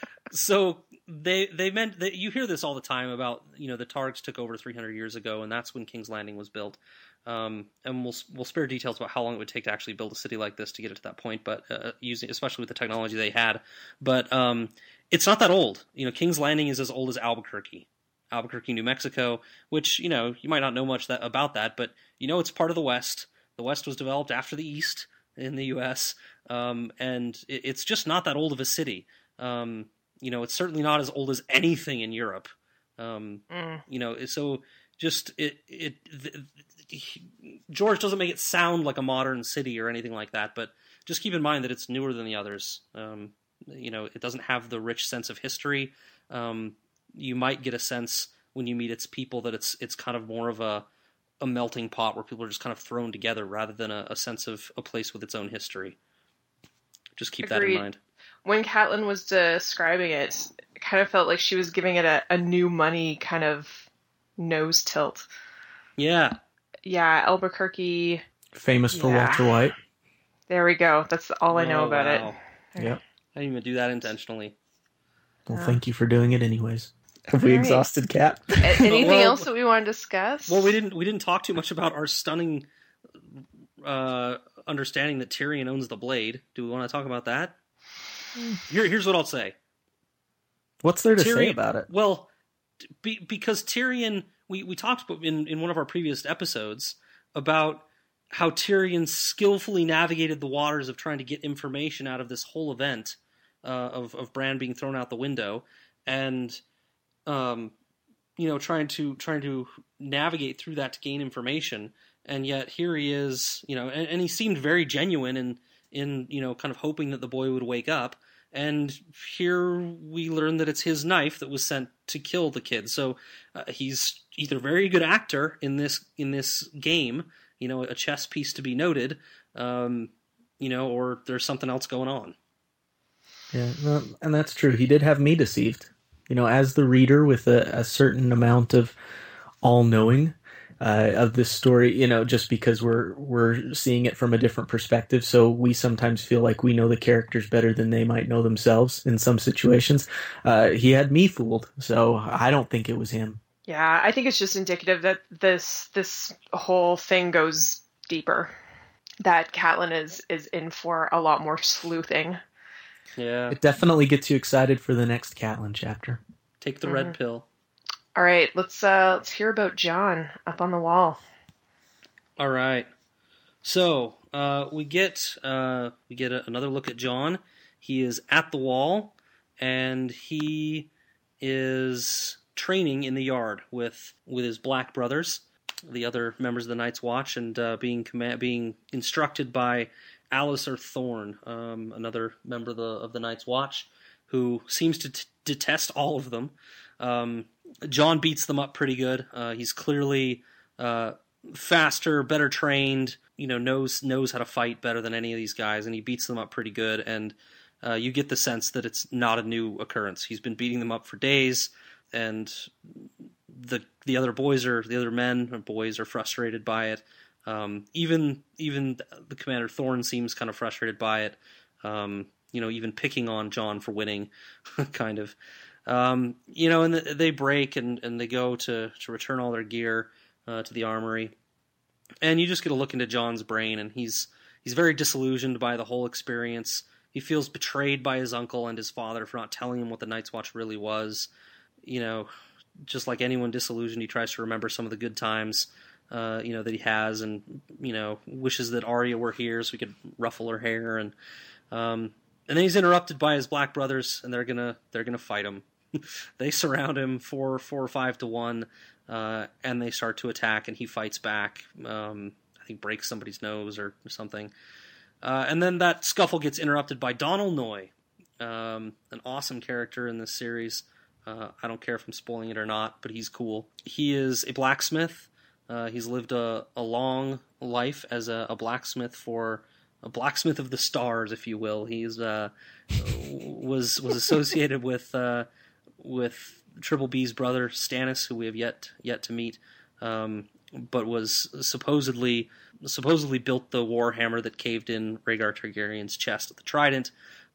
So they they meant that you hear this all the time about you know the Targs took over 300 years ago and that's when King's Landing was built. Um, and we'll we'll spare details about how long it would take to actually build a city like this to get it to that point, but uh, using especially with the technology they had. But um, it's not that old. You know, King's Landing is as old as Albuquerque, Albuquerque, New Mexico. Which you know you might not know much that about that, but you know it's part of the West. The West was developed after the East in the U.S. Um, and it, it's just not that old of a city. Um, you know, it's certainly not as old as anything in Europe. Um, Mm. you know, so just it it George doesn't make it sound like a modern city or anything like that, but just keep in mind that it's newer than the others. Um, you know, it doesn't have the rich sense of history. Um, you might get a sense when you meet its people that it's it's kind of more of a a melting pot where people are just kind of thrown together rather than a, a sense of a place with its own history. Just keep that in mind. When Catelyn was describing it, it kind of felt like she was giving it a, a new money kind of nose tilt. Yeah, Yeah, Albuquerque. Famous for Yeah. Walter White. There we go. That's all I know Oh, about wow. it. Yep. I didn't even do that intentionally. Well, Yeah. thank you for doing it anyways. Have we Alright. exhausted Cat? Anything Well- else that we want to discuss? Well, we didn't we didn't talk too much about our stunning uh, understanding that Tyrion owns the blade. Do we want to talk about that? Here, here's what I'll say. What's there to say about it? Well, be, because Tyrion, we, we talked in, in one of our previous episodes about how Tyrion skillfully navigated the waters of trying to get information out of this whole event uh, of of Bran being thrown out the window, and um, you know trying to trying to navigate through that to gain information. And yet here he is, you know, and, and he seemed very genuine in in you know kind of hoping that the boy would wake up. And here we learn that it's his knife that was sent to kill the kid. So uh, he's either very good actor in this in this game, you know, a chess piece to be noted, um, you know, or there's something else going on. Yeah, no, and that's true. He did have me deceived. You know, as the reader with a, a certain amount of all knowing uh, of this story, you know, just because we're we're seeing it from a different perspective, so we sometimes feel like we know the characters better than they might know themselves in some situations. Uh, he had me fooled, so I don't think it was him. Yeah, I think it's just indicative that this this whole thing goes deeper. That Catelyn is is in for a lot more sleuthing. Yeah, It definitely gets you excited for the next Catelyn chapter. take the red pill. All right, let's uh let's hear about Jon up on the wall. All right. So uh, we get uh, we get a, another look at Jon. He is at the wall, and he is training in the yard with with his black brothers, the other members of the Night's Watch, and uh, being command being instructed by Alliser Thorne, um, another member of the of the Night's Watch, who seems to t- detest all of them. Um, Jon beats them up pretty good. Uh, he's clearly uh, faster, better trained. You know, knows knows how to fight better than any of these guys, and he beats them up pretty good. And uh, you get the sense that it's not a new occurrence. He's been beating them up for days, and the the other boys are the other men boys are frustrated by it. Um, even even the commander Thorne seems kind of frustrated by it. Um, you know, even picking on Jon for winning, kind of. Um, you know, and th- they break and, and they go to, to return all their gear. uh, to the armory, and you just get a look into Jon's brain, and he's he's very disillusioned by the whole experience. He feels betrayed by his uncle and his father for not telling him what the Night's Watch really was. You know, just like anyone disillusioned, he tries to remember some of the good times, uh, you know, that he has, and you know, wishes that Arya were here so he could ruffle her hair, and um, and then he's interrupted by his black brothers, and they're gonna they're gonna fight him. they surround him four four or five to one, uh, and they start to attack, and he fights back. Um, I think breaks somebody's nose or, something. Uh, and then that scuffle gets interrupted by Donal Noye, um, an awesome character in this series. Uh, I don't care if I'm spoiling it or not, but he's cool. He is a blacksmith. Uh, he's lived a, a long life as a, a, blacksmith for a blacksmith of the stars, if you will. He's uh, was was associated with uh, with Triple B's brother Stannis, who we have yet yet to meet, um, but was supposedly supposedly built the warhammer that caved in Rhaegar Targaryen's chest at the Trident.